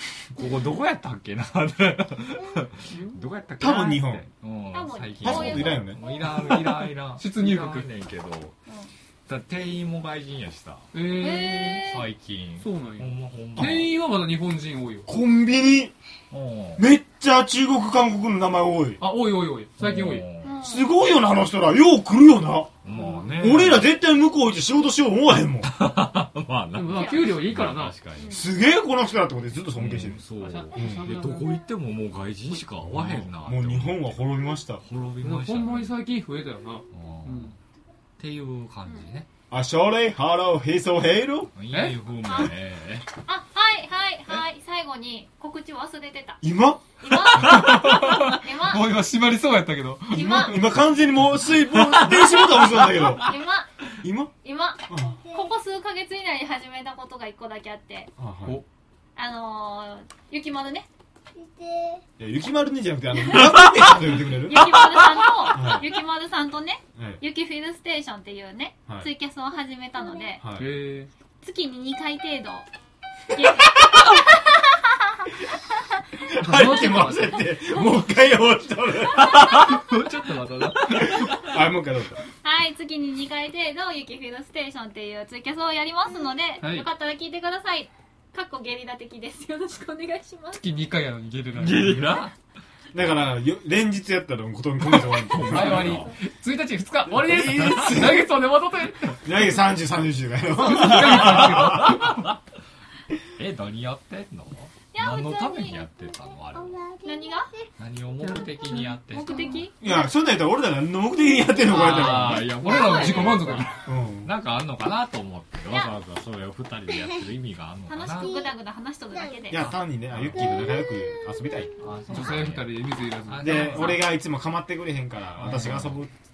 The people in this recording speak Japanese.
ここどこやったっけなどこやったっけな多分日本ってうん多分最近パスポートいらんよね。もういらんいらんいら ん出入国いらんねんけどだ店員も外人やしさえへー。えー。最近そうなんほや。んまほんま店員はまだ日本人多いよ。コンビニ、うんめっちゃ中国、韓国の名前多い。あ、多い多い多い。最近多い。うんすごいよな、あの人ら。よう来るよな。まあね俺ら絶対向こう行って仕事しよう思わへんもん。まあでもなまあ、給料いいからな。確かにすげえこの人らってことでずっと尊敬してるうん。そうあしゃいやどこ行ってももう外人しか会わへんなっても思うって日本は滅びました。滅びでもましたほねんまに最近増えたよな。ううんっん。ていう感じねあ、それ、ハロー、ヘソヘイロいいふうもねあ、はい、はい、はい。最後に告知忘れてた。今今今う今締まりそうやったけど。今今完全にもう水分、電子ボタン押したんだけど。今今今ここ数ヶ月以内に始めたことが一個だけあってあ、はい。あのー、ゆきま るねいや、雪丸ねじゃなくて、あの、ラブレターと言ってくれる ゆきまるさんはとゆきまるさんとねはい。ゆきフィルステーションっていうね、はいツイキャスを始めたのではい。え月に2回 程度ー。入ってませんって、もう一回終わった俺。もうちょっと待とうな。あ、もう一回どうぞ。はい月に2回程度ゆきフィルステーションっていうツイキャスをやりますので、はいよかったら聞いてくださいかっこゲリラ的ですよろしくお願いします月2回やのにゲレラ。リラだから、よ連日やったら、ことに今月終わる。はい、終わり。1日、2日、終わりです。来月まで戻って。来月30、31だよ。 え何やってんのや何のためにやってたのあれ何が何を目的にやってた目的いや、そんなんやったら俺ら何の目的にやってんのこれやったあらあ。いや俺俺ららのも自自己己満 足や。うん。なんかあんのかなと思ってわざわざそれを二人でやってる意味があんのか楽なしくグダグダ話しとるだけでいや、単にね、あユッキーと仲良く遊びたい。あそう女性2人で水いらず。あで、俺がいつも構ってくれへんから、私が遊ぶ。